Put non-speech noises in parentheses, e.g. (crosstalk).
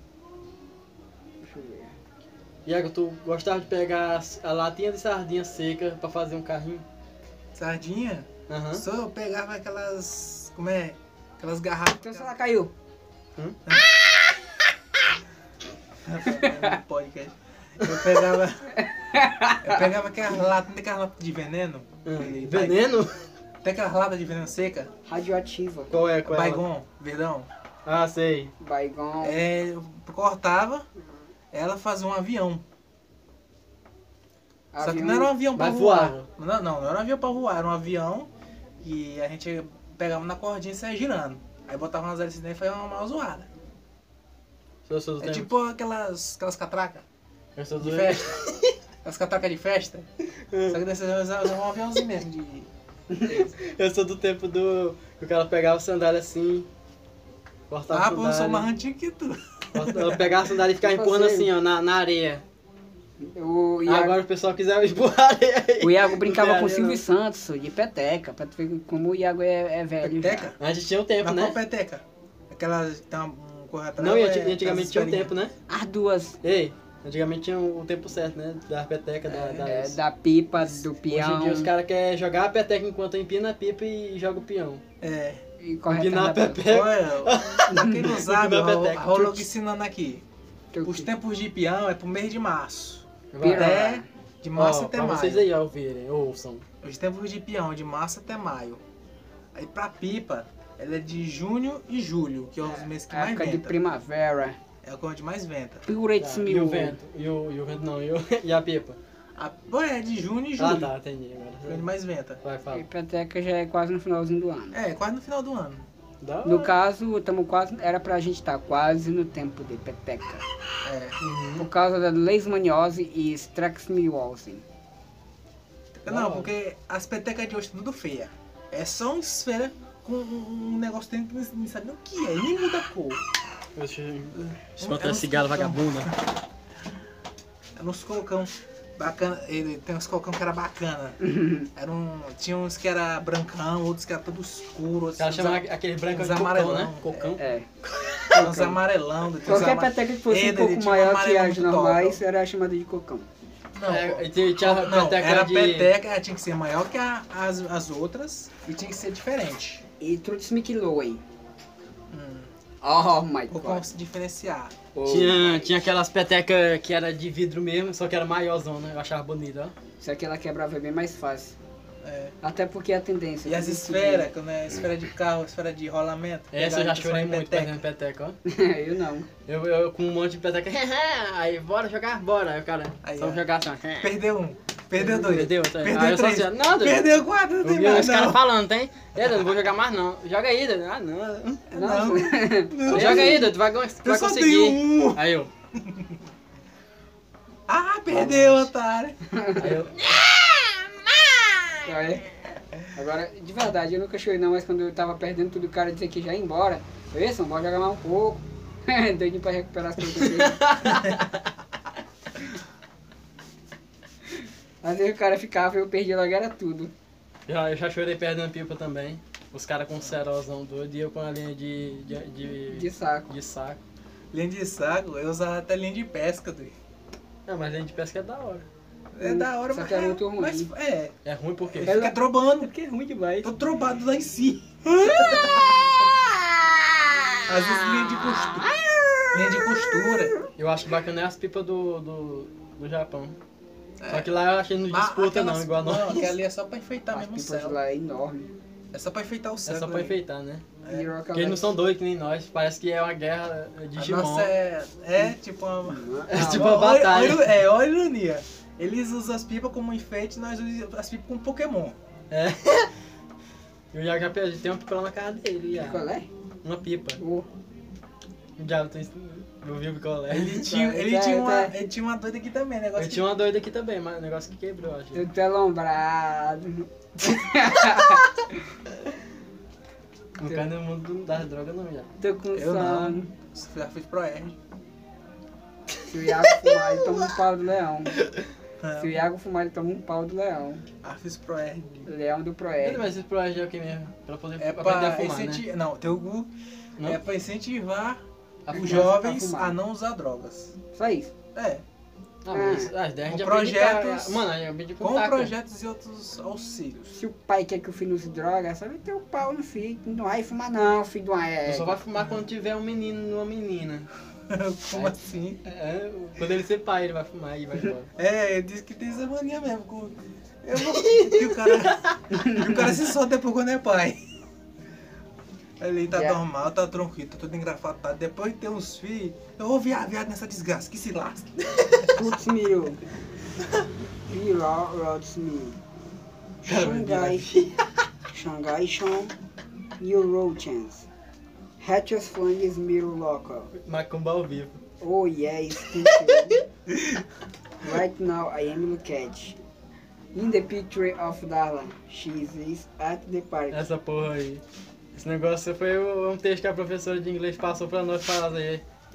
Deixa eu ver. Iago, tu gostava de pegar as- a latinha de sardinha seca pra fazer um carrinho? Sardinha, Aham. só eu pegava aquelas. Como é? Aquelas garrafas. Teu celular Então, caiu. (laughs) No podcast. Eu pegava. Eu pegava aquelas latas, não tem aquelas latas de veneno? Ah, Ele- Veneno? Tem aquelas latas de veneno seca? Radioativa. Qual é? Qual é? Baigon, verdão. Ah, sei. Baigon. É, eu cortava, ela fazia um avião. Só que não era um avião pra Mas voar. voava. Não, não, não era um avião pra voar, era um avião que a gente pegava na cordinha e saia girando. Aí botava umas hélices dentro e fazia uma mal zoada. Eu sou do É tempo. tipo aquelas, aquelas catracas eu sou do de festa. As catracas de festa. É. Só que dessas vezes elas um aviãozinho mesmo. (laughs) De... (laughs) Eu sou do tempo do. que o cara pegava a sandália assim. Cortava a Ah, pô, eu sandália. sou mais antigo que tu. corta- Ela pegava a sandália e ficava Tipo empurrando assim. assim, ó, na, na areia. O E Iago, agora o pessoal quiser empurrar (laughs) a areia aí. o Iago brincava Não com o tem areia, Silvio Santos, de peteca, pra tu ver como o Iago é, é velho. já. Peteca? não. Antes tinha o tempo, Mas né? qual peteca? Aquelas que tem um correr atrás. Não, e ou é anti- antigamente aquelas tinha o esperinhas? tempo, né? As duas. Ei, antigamente tinha o tempo certo, né? Da peteca, da. da- é, da pipa, do Hoje em peão. dia os caras querem jogar a peteca enquanto empina a pipa e joga o peão. É. E corre Empinar a atrás da- pepeca. Olha, pra quem não sabe, Não, ó, peteca. a Rologo ensinando aqui. Teu- Os tempos de peão é pro mês de março. Vai. Piranha. Até de março Ó, até pra maio. vocês aí, ó, ouvirem, ouçam. Os tempos de peão, de março até maio. Aí pra pipa, ela é de junho e julho, que é os meses que a mais época de venta. primavera. É o onde mais venta. Puretz Tá, mil. e o vento? E o, e o vento não, e, o, (laughs) e a pipa? A, pô, é de junho e Ah julho. tá, entendi que é onde agora. mais venta. Vai, E fala. peteca já é quase no finalzinho do ano. É, quase no final do ano. Dá No caso, tamo quase, era pra gente estar quase no tempo de peteca. É. Uhum. Por causa da leishmaniose e strexmiose. Não, porque as petecas de hoje estão tudo feia. É só uma esfera com um um negócio dentro que não sabe nem o que é, nem muda a cor. Deixa eu botar esse galo vagabundo. Era uns colcão bacana. Ele tem uns colcão que era (laughs) bacana. Era um, tinha uns que era brancão, outros que era todo escuro, Os outros caras uns chamam a- aquele branco uns de cocão, amarelão. né? Cocão. É. tinha uns amarelão, tinha uns Qualquer ama- peteca que fosse É, um daí pouco tipo tinha um maior que amarelo as muito normais era chamada de cocão. Não, É, pô. e tinha- tinha a Não, peteca era de... peteca, ela tinha que ser maior que a- as, as outras e tinha que ser diferente. E Trutzmikiloen. Hum, Oh my ou como god. se diferenciar. Oh. Tinha, tinha aquelas petecas que era de vidro mesmo, só que era maiorzona, eu achava bonito, ó. Só que ela quebrava bem mais fácil. É. Até porque a tendência. E as esferas, quando é esfera de carro, esfera de rolamento. Essa eu já pegava e transformava chorei em muito é. peteca. perdendo peteca, ó. (laughs) Eu não. Eu, eu com um monte de peteca, (laughs) aí bora jogar, bora. Aí o cara, Aí, só ó. jogar assim, ó. Perdeu um, perdeu dois, Perdeu, tá? Aí perdeu eu só três, dizia, não, Dudu. perdeu quatro, não Eu tem vi os mais caras não. falando, hein? Eu não vou jogar mais não. Joga aí, Dudu. Ah, não. Não, É, (laughs) não. Joga aí, Dudu, tu vai, gon- tu Eu vai só tenho conseguir. um. Aí eu, Ah, perdeu, otário. aí eu, Tá aí? Agora, de verdade, eu nunca chorei não, mas quando eu tava perdendo tudo, o cara disse que já ia embora. Eu ia, São, bora jogar mais um pouco. (laughs) Doidinho pra recuperar as coisas (laughs) dele. Às vezes o cara ficava e eu perdi logo, era tudo. já, eu já chorei perdendo pipa também. Os caras com um cerozão doido e eu com a linha de, de, De de, saco. É de saco. Linha de saco, eu usava até linha de pesca, doido. Não, mas linha de pesca é da hora. É da hora, Só mas que é é- muito ruim. Mas, é, É ruim porque ele fica trobando. porque é ruim demais. Tá Tô trobado lá em si. Às vezes linha de costura. Linha de costura. Eu acho bacana é as pipas do, do, do Japão. Só que lá eu achei não disputa aquelas- não, igual a Não, nós. É. Ah, aquela ali é só pra enfeitar As mesmo o pipas de céu. lá é enorme. É só pra enfeitar o (laughs) céu. É só pra né? enfeitar, né? É. E roca Porque eles não lá- são doidos que nem nós. Parece que é uma guerra de A Digimon. nossa é, é tipo Ah, uma... É (laughs) tipo Olha- uma batalha. olha- é, olha a ironia. Eles usam as pipas como enfeite, nós usamos as pipas como Pokémon. E o Iago já perdeu tem uma pipa lá na casa dele, Iago. Picolé? Uma pipa. Oh, O diabo tem Eu vi o picolé. Ele tinha, tá, ele tinha, tá. uma, ele tinha uma doida aqui também, né? negócio Então, Eu tinha uma doida aqui também, mas o negócio que quebrou, eu acho. eu tô alombrado. Não cai no mundo das drogas não, Iago. Tô com Eu não. sono. que... Já fui pro Erd. Se o Iago fumar, ele toma um pau do leão. Se o Iago fumar, ele toma um pau do leão. Ah, fiz pro Erd. Leão do É. Proerd. Mas esse projeto é o que mesmo? Pra poder É aprender a pra fumar, né? incentivar... Não, teu Gu Não? é um pra incentivar A os fumar. jovens fumar. a não usar drogas. Só isso. É, Ah, mas as ideias a gente Com aprende pra- projetos- Mano, a gente aprende um com contar, cara. projetos e outros auxílios. (laughs) Se o pai quer que o filho não se droga, é só vai ter o pau no filho. Não vai fumar não, filho de uma Tu é. só vai fumar quando tiver um menino e uma menina. Como assim? É, quando ele ser pai, ele vai fumar e vai (laughs) embora. É, eu disse que tem essa mania mesmo. Com... Eu vou... e, o cara... e o cara se solta depois quando é pai. Ele tá Yeah. normal, tá tranquilo, tá tudo engrafatado. Depois de ter uns filhos, eu vou virar viado nessa desgraça, que se lasque. Putz mil. Vilá Rods mil. (laughs) Xangai. Xangai Shon. New Road Chance. Hatchers Flangs Miro Local. Macumba ao vivo. Oh yes, thank you. (laughs) right now I am looking at. In the picture of Darla, she is at the park. Essa porra aí. Esse negócio foi o- um texto que a professora de inglês passou pra nós fazer.